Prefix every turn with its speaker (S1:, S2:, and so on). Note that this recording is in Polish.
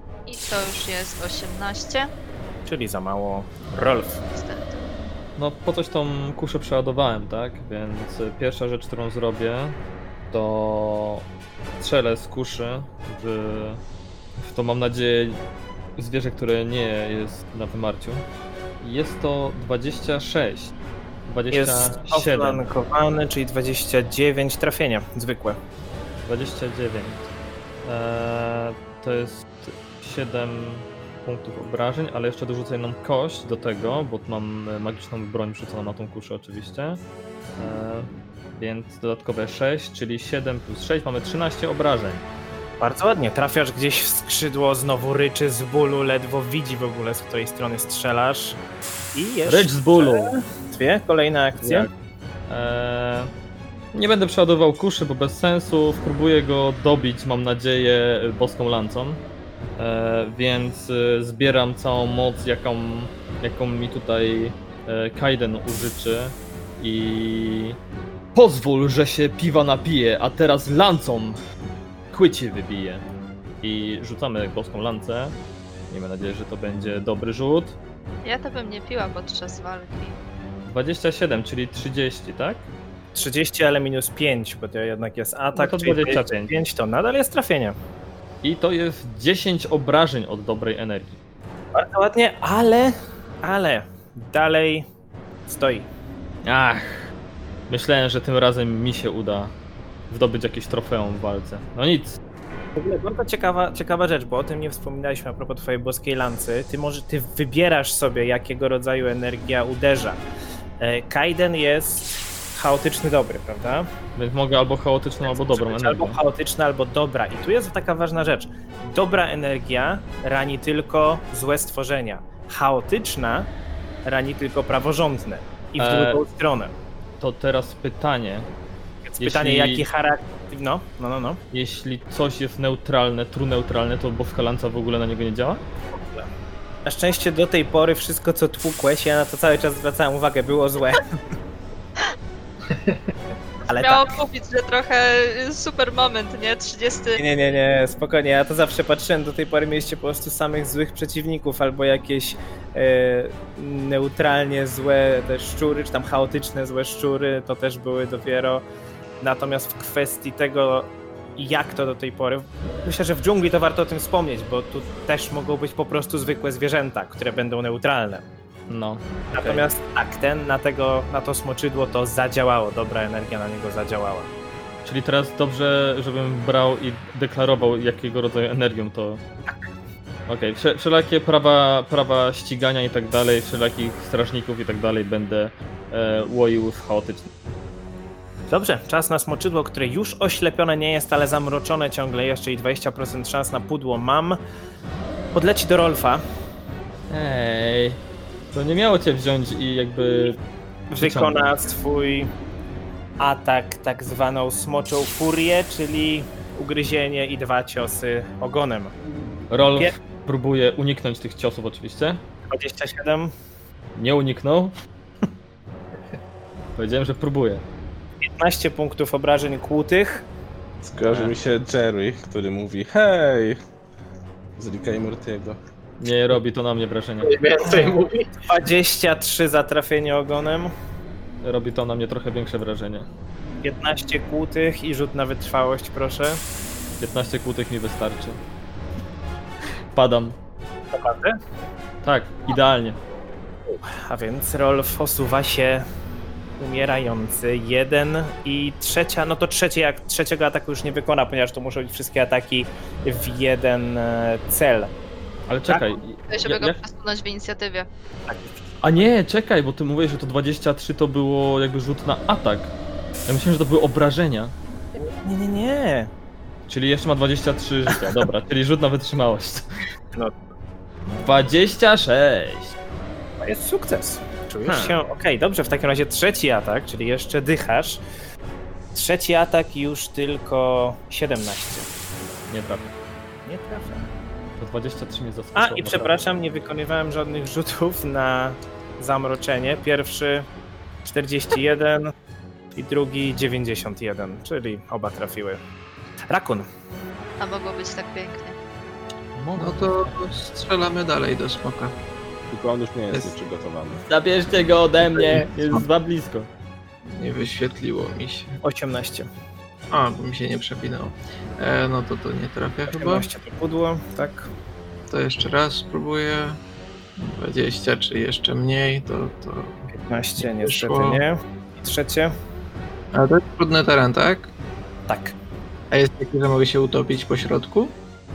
S1: I to już jest 18.
S2: Czyli za mało. Rolf.
S1: Niestety.
S3: No po coś tą kuszę przeładowałem, tak? Więc y, pierwsza rzecz, którą zrobię, to strzelę z kuszy w, w to mam nadzieję zwierzę, które nie jest na wymarciu. Jest to 26. 27.
S2: Jest oflankowany, czyli 29 trafienia, zwykłe.
S3: 29. Eee, to jest 7 punktów obrażeń, ale jeszcze dorzucę jedną kość do tego, bo tu mam e, magiczną broń rzuconą na tą kuszę oczywiście. E, więc dodatkowe 6, czyli 7 plus 6, mamy 13 obrażeń.
S2: Bardzo ładnie. Trafiasz gdzieś w skrzydło, znowu ryczy z bólu, ledwo widzi w ogóle z której strony strzelasz. I jeszcze
S3: Rycz z bólu!
S2: dwie kolejne akcje.
S3: Tak. E, nie będę przeładował kuszy, bo bez sensu. Spróbuję go dobić, mam nadzieję, boską lancą. E, więc e, zbieram całą moc, jaką, jaką mi tutaj e, Kaiden użyczy. I pozwól, że się piwa napije, a teraz lancą kłycie wybije. I rzucamy boską lancę. Miejmy nadzieję, że to będzie dobry rzut.
S1: Ja to bym nie piła podczas walki.
S3: 27, czyli 30, tak?
S2: 30, ale minus 5, bo to jednak jest atak.
S3: No to
S2: czyli
S3: 25.
S2: 5 to nadal jest trafienie.
S3: I to jest 10 obrażeń od dobrej energii.
S2: Bardzo ładnie, ale, ale dalej stoi.
S3: Ach, myślałem, że tym razem mi się uda zdobyć jakieś trofeum w walce. No nic,
S2: W ogóle bardzo ciekawa, ciekawa rzecz, bo o tym nie wspominaliśmy a propos twojej boskiej lancy. Ty może ty wybierasz sobie, jakiego rodzaju energia uderza. E, Kaiden jest chaotyczny dobry, prawda?
S3: więc mogę albo chaotyczną, albo No, dobrą energię.
S2: Albo chaotyczna, albo dobra. I tu jest taka ważna rzecz. Dobra energia rani tylko złe stworzenia. Chaotyczna rani tylko praworządne. I w
S3: E,
S2: drugą stronę.
S3: To teraz pytanie,
S2: Więc
S3: jeśli-
S2: pytanie, jaki charakter... No, no, no, no.
S3: jeśli coś jest neutralne, truneutralne, to boska lanca w ogóle na niego nie działa?
S2: Na szczęście do tej pory wszystko, co tłukłeś, ja na to cały czas zwracałem uwagę, było złe. Ale
S1: Miało
S2: tak.
S1: mówić, że trochę y, super moment, nie? 30.
S2: Nie, nie, nie, spokojnie, ja to zawsze patrzyłem, do tej pory mieliście po prostu samych złych przeciwników, albo jakieś e, neutralnie złe te szczury, czy tam chaotyczne złe szczury, to też były dopiero. Natomiast w kwestii tego, jak to do tej pory, myślę, że w dżungli to warto o tym wspomnieć, bo tu też mogą być po prostu zwykłe zwierzęta, które będą neutralne.
S3: No.
S2: Natomiast tak, ten na, tego, na to smoczydło to zadziałało, dobra energia na niego zadziałała.
S3: Czyli teraz dobrze, żebym brał i deklarował, jakiego rodzaju energią to. Okej, wsze- wszelakie prawa, prawa ścigania i tak dalej, wszelakich strażników i tak dalej będę e, łoił w chaotyczny.
S2: Dobrze, czas na smoczydło, które już oślepione nie jest, ale zamroczone ciągle jeszcze i 20% szans na pudło mam. Podleci do Rolfa,
S3: Ej, to nie miało cię wziąć i jakby.
S2: wykona swój atak, tak zwaną smoczą furię, czyli ugryzienie i dwa ciosy ogonem.
S3: Rolf
S2: Pier-
S3: próbuje uniknąć tych ciosów oczywiście.
S2: 27,
S3: Nie uniknął. Powiedziałem, że próbuje.
S2: 15 punktów obrażeń kłutych.
S4: Skojarzy mi się Jerry, który mówi hej! Z Ricka i Mortiego.
S3: Nie robi to na mnie wrażenia.
S5: Więcej mówi?
S2: 23 za trafienie ogonem.
S3: Robi to na mnie trochę większe wrażenie.
S2: 15 kłutych i rzut na wytrwałość, proszę.
S3: 15 kłótek mi wystarczy. Padam.
S2: Naprawdę?
S3: Tak, idealnie.
S2: A więc Rolf osuwa się umierający. Jeden i trzecia, no to trzecie, jak trzeciego ataku już nie wykona, ponieważ to muszą być wszystkie ataki w jeden e, cel. Tak?
S3: Ale czekaj.
S1: Tutaj,
S3: Ja,
S1: żeby go
S3: ja,
S1: przesunąć w inicjatywie.
S3: a nie, czekaj, bo ty mówisz, że to 23 to było jakby rzut na atak. Ja myślałem, że to były obrażenia.
S2: Nie, nie, nie.
S3: Czyli jeszcze ma 23 życia, dobra, czyli rzut na wytrzymałość.
S2: No.
S3: 26!
S2: To jest sukces. Czujesz
S3: Hmm.
S2: się. Okej, dobrze, w takim razie trzeci atak, czyli jeszcze dychasz. Trzeci atak już tylko 17.
S3: Nie trafia.
S2: Nie trafia.
S3: To 23 mnie zaskoczyło.
S2: A i
S3: naprawdę.
S2: przepraszam, nie wykonywałem żadnych rzutów na zamroczenie. Pierwszy 41 i drugi 91, czyli oba trafiły. Rakun.
S1: A mogło być tak pięknie.
S3: Mogę.
S5: No to strzelamy dalej do smoka.
S4: Tylko on już nie jest
S5: Jest.
S4: nieprzygotowany.
S3: Zabierzcie go ode mnie, jest za blisko.
S5: Nie wyświetliło mi się.
S2: 18.
S5: A, bo mi się nie przepinało. E, no to to nie
S2: Tak
S5: trafia chyba.
S2: 18 to pudło, tak.
S5: To jeszcze raz spróbuję. 20 czy jeszcze mniej, to... to...
S2: 15 niestety
S5: Wyszło.
S2: nie. I trzecie.
S5: Ale to jest trudny teren, tak?
S2: Tak.
S5: A jest taki, że mogę się utopić po środku?